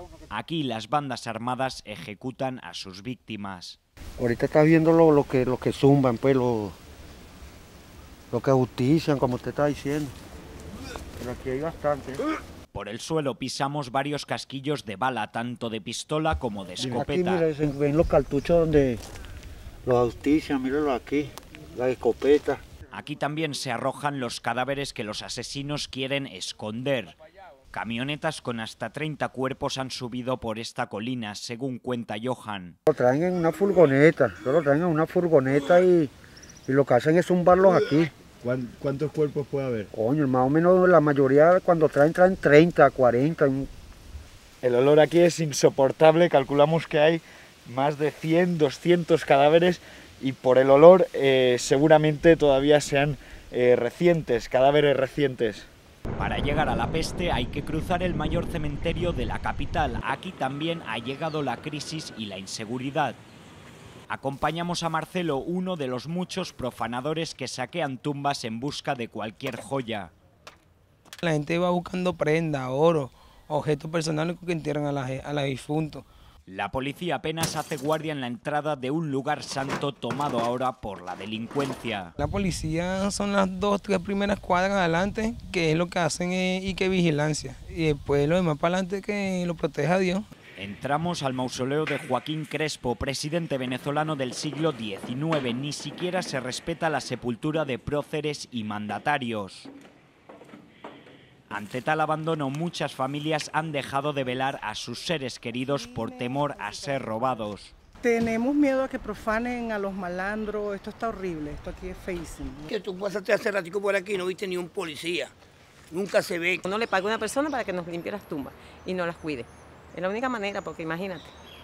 Aquí las bandas armadas ejecutan a sus víctimas. Ahorita está viendo lo, que, lo que zumban, pues lo, lo que justician, como usted está diciendo. Pero aquí hay bastante. Por el suelo pisamos varios casquillos de bala, tanto de pistola como de escopeta. Aquí mira, ven los cartuchos donde los justician, mírenlo aquí, la escopeta. Aquí también se arrojan los cadáveres que los asesinos quieren esconder. Camionetas con hasta 30 cuerpos han subido por esta colina, según cuenta Johan. Lo traen en una furgoneta, lo traen en una furgoneta y, y lo que hacen es zumbarlos aquí. ¿Cuántos cuerpos puede haber? Coño, más o menos la mayoría cuando traen, traen 30, 40. El olor aquí es insoportable, calculamos que hay más de 100, 200 cadáveres y por el olor eh, seguramente todavía sean eh, recientes, cadáveres recientes. Para llegar a la peste hay que cruzar el mayor cementerio de la capital. Aquí también ha llegado la crisis y la inseguridad. Acompañamos a Marcelo, uno de los muchos profanadores que saquean tumbas en busca de cualquier joya. La gente va buscando prenda, oro, objetos personales que entierran a la, a la difuntos. La policía apenas hace guardia en la entrada de un lugar santo tomado ahora por la delincuencia. La policía son las dos, tres primeras cuadras adelante, que es lo que hacen y que vigilancia. Y después lo demás para adelante que lo proteja Dios. Entramos al mausoleo de Joaquín Crespo, presidente venezolano del siglo XIX. Ni siquiera se respeta la sepultura de próceres y mandatarios. Ante tal abandono, muchas familias han dejado de velar a sus seres queridos por temor a ser robados. Tenemos miedo a que profanen a los malandros, esto está horrible, esto aquí es feísimo. Que tú pasaste hace ratico por aquí y no viste ni un policía, nunca se ve. No le pague a una persona para que nos limpie las tumbas y no las cuide. Es la única manera, porque imagínate.